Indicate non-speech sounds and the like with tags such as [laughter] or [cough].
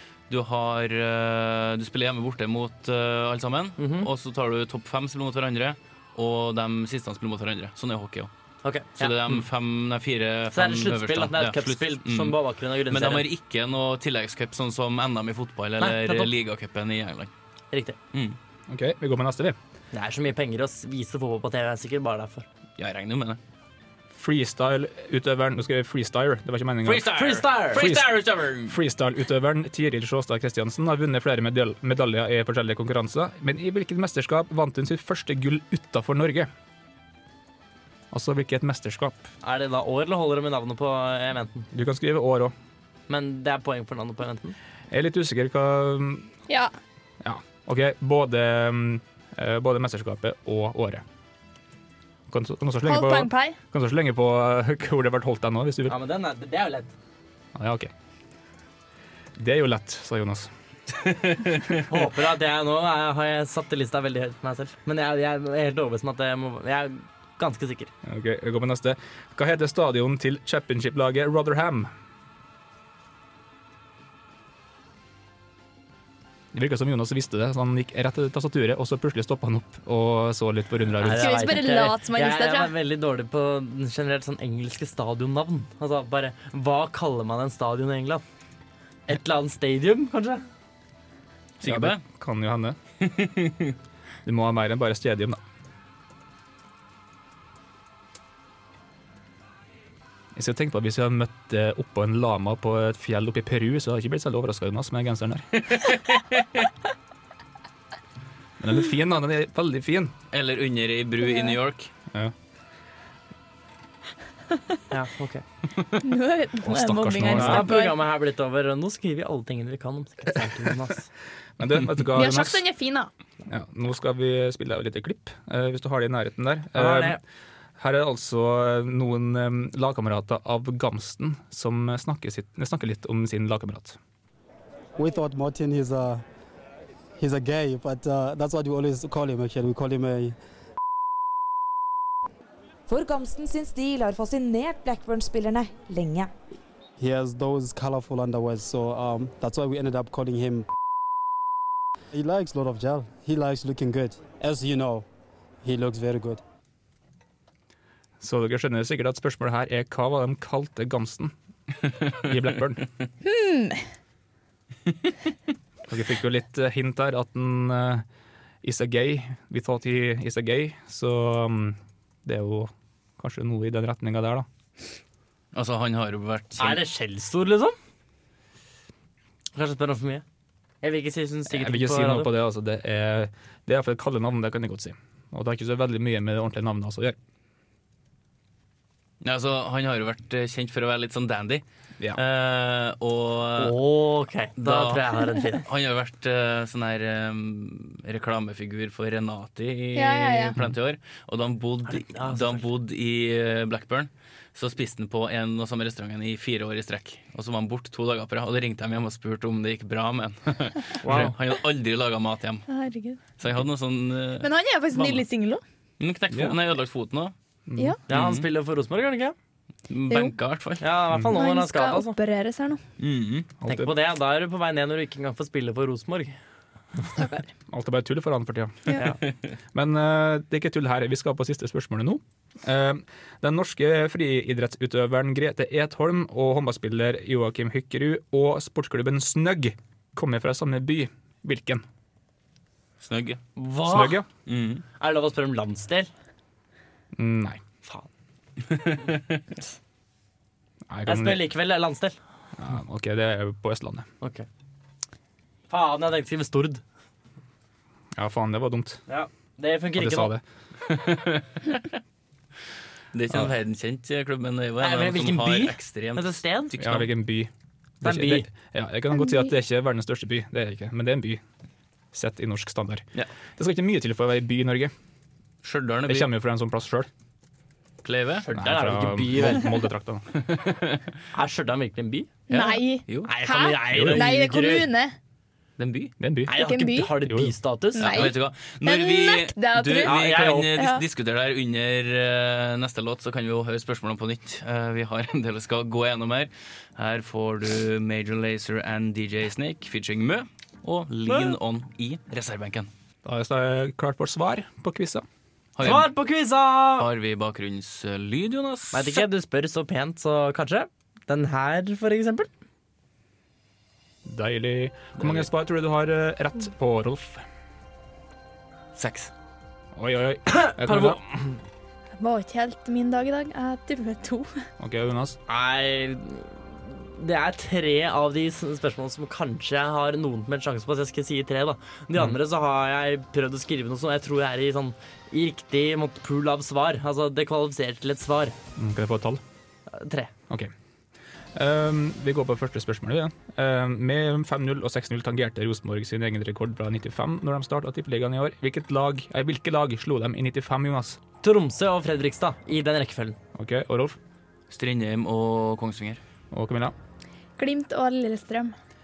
Du, har, eh, du spiller hjemme borte mot eh, alle sammen, Mhm. og så tar du topp fem spiller mot hverandre, og de siste spiller mot hverandre. Sånn er hockey òg. Ok, Så det er de fem, nei, fire, Mm. så er fem det øverste. sluttspill. at Det er et Ja, cupspill slutt- som mm. på bakgrunn av Men de har grunnserien. ikke noe tilleggscup, sånn som NM i fotball Nei, eller eh, nettopp. ligacupen i England. Riktig. Mm. OK, vi går med neste, vi. Det er så mye penger å s- vise fotball på TV, det er sikkert bare derfor. Jeg regner jo med det. Freestyle-utøveren Nå skrev jeg freestyle, det var ikke meninga. Freestyle! Freestyle utøver! Freestyle-utøveren Tiril Sjåstad Kristiansen har vunnet flere medal medaljer i forskjellige konkurranser, men i hvilket mesterskap vant hun sitt første gull utenfor Norge? Altså hvilket mesterskap? Er det da år, eller holder det med navnet på eh, eventen? Du kan skrive år òg. Men det er poeng for navnet på eventen. Jeg er litt usikker hva Ja. OK, både, eh, både mesterskapet og året. Kan, så- kan også slenge Halv på, poeng pai. kan også slenge på eh, [laughs] hvor det ble holdt deg nå, hvis du vil. Ja, men den er, Det er jo lett. Ja, OK. Det er jo lett, sa Jonas. [laughs] Håper at jeg nå jeg, har jeg satt lista veldig høyt for meg selv. Men jeg, jeg er helt overbevist om at jeg, må, jeg er ganske sikker. Ok, vi går på neste. Hva heter stadion til championship-laget Rotherham? Det virka som Jonas visste det, så han gikk rett til tastaturet, og så plutselig stoppa han opp og så litt forundra Nei, rundt. jeg Skal vi vet bare ikke. late som han Jeg- visste det, tror Jeg er veldig dårlig på generelt sånn engelske stadionnavn. Altså bare, Hva kaller man en stadion i England? Et eller annet stadium, kanskje? Sikker på det? Kan jo hende. [laughs] Du må ha mer enn bare stadium, da. Hvis jeg tenker på at Hvis jeg hadde møtt eh, oppå en lama på et fjell oppe i Peru, så hadde jeg ikke blitt særlig overraska, Jonas, med genseren der. Men den er fin, da. Den er veldig fin. Eller under ei bru i New York. Ja, ok. Nå er nå er stakkars nå, ja. Nå mobbinga i er stedet for. programmet her blitt over. og Nå skriver vi alle tingene vi kan om sikkerhetssaken. ass. Men du, vet du hva, Vi har Jonas? sagt den er fin, da. Ja, nå skal vi spille av et lite klipp, eh, hvis du har det i nærheten der. Ja, det Eh, er det. her er altså eh, noen eh, lagkamerater av Gamsten som snakker, sitt, snakker litt om sin lagkamerat. We thought Martin he's a he's a gay, but uh, that's what we always call him. Actually, we call him a For Gamsten sin stil har fascinert Blackburn-spillerne lenge. he has those colorful underwears, so um, that's why we ended up calling him. He likes a lot of gel. He likes looking good, as you know. He looks very good. Så dere skjønner sikkert at spørsmålet her er hva var de kalte Gamsten i [laughs] Blackburn? Hmm. Dere fikk jo litt eh, hint der at han eh, is a gay. We thought he is a gay. Så mm, det er jo kanskje noe i den retninga der, da. Altså, han har jo vært Er kjent det skjellsord, liksom? Kanskje jeg spør om for mye. Jeg vil ikke si sånn sikkert Jeg vil ikke si radio. noe på det. Altså. Det er, det er iallfall et kallenavn, det kan jeg godt si. Og det har ikke så veldig mye med det ordentlige navnet altså, å gjøre. Ja, altså, han har jo vært eh, kjent for å være litt sånn dandy. Eh, og Ok, da tror jeg jeg har [laughs] en fin. Han har jo vært eh, sånn her eh, reklamefigur for Renati i Ja, ja, ja. plenty år. Og da han bodde, da han bodde i eh, Blackburn, så spiste han på en og samme restauranten i fire år i strekk. Og så var han borte to dager på rad, og da ringte de hjem og spurte om det gikk bra med han. [laughs] Wow. han hadde aldri laga mat hjem. Herregud. Så han hadde noe sånn eh, Men han er faktisk vann- nylig singel òg. Han knekte foten, han har ødelagt foten òg. Ja. Ja, Mm. han spiller for Rosenborg, gjør han ikke? Benka, i hvert fall. Ja, i hvert fall nå når Han han skal, skal altså. opereres her nå. Tenk på det, da er du på vei ned når du ikke engang får spille for Rosenborg. Alt er bare tull for han for tida. Ja. [laughs] Men eh, det er ikke tull her. Vi skal på siste spørsmålet nå. Eh, den norske friidrettsutøveren Grete Etholm og håndballspiller Joakim Hykkerud og sportsklubben Snøgg kommer fra samme by. Hvilken? Snøgg. Hva? Snøgg, ja. Er det lov å spørre om landsdel? Nei. Faen. Nei, Jeg kan- spør likevel eh, landsdel. Ja, OK, det er på Østlandet. Ok. Faen, jeg tenkte å skrive Stord. Ja, faen, det var dumt. Ja, det funker At jeg ikke sa nå. det. Det er ikke en verdenskjent eh, klubb, men det er jo Nei, en av men dem hvilken som har by? ekstremt Er det et sted? stygt Ja, navn. hvilken by. Det er en ikke- by. Det, ja, jeg kan godt si at det er ikke verdens største by, det er det ikke, men det er en by. Sett i norsk standard. Ja. Det skal ikke mye til for å være by i Norge. Stjørdal er Jeg by. kommer jo fra en sånn plass sjøl. Kleive. Stjørdal er jo ikke by, vel? Moldetrakta. da. Er Stjørdal virkelig en by? Nei. Jo. Nei, Hæ? faen, jeg, Nei, det er kommune. Det er en by. Det er en by. Nei, jeg har Ikke en by. ikke, har det Jo, jo. bystatus? Nei. Ja, vet du hva? Når Det vi, nekter jeg å du, tro. vi Ja, jeg kan også. eh, dis Ja. diskutere det her under eh, neste låt, så kan vi jo høre spørsmålene på nytt. Eh, vi har en del vi skal gå gjennom her. Her får du Major Lazer and DJ Snake featuring Mø og Lean On i reservebenken. Da er det klart for svar på quiza. Har vi, Svar på quiza! har vi bakgrunnslyd, Jonas? Veit ikke, du spør så pent, så kanskje. Den her, for eksempel. Deilig. Hvor mange svar tror du du har eh, rett på, Rolf? Seks. Oi, [coughs] oi, oi. Jeg kommer Parvo. fra- Det var ikke helt min dag i dag. Jeg tipper to. OK, Jonas. Nei Det er tre av de s- spørsmålene som kanskje jeg har noen som helst sjanse på. Så jeg skal si tre, da. De andre så har jeg prøvd å skrive noe som jeg tror er i sånn i riktig på en måte, pool av svar. Altså det kvalifiserer til et svar. Mm, Kan jeg få et tall? Tre. OK. Um, vi går på første spørsmål. Ja. Um, med 5-0 og 6-0 tangerte Rosenborg sin egen rekord fra 95 når de starta Tippeligaen i år. Hvilket lag, eh, hvilke lag slo dem i 95, Jonas? Tromsø og Fredrikstad i den rekkefølgen. OK, og Rolf Strindheim og Kongsvinger. og Camilla? Glimt og Lillestrøm.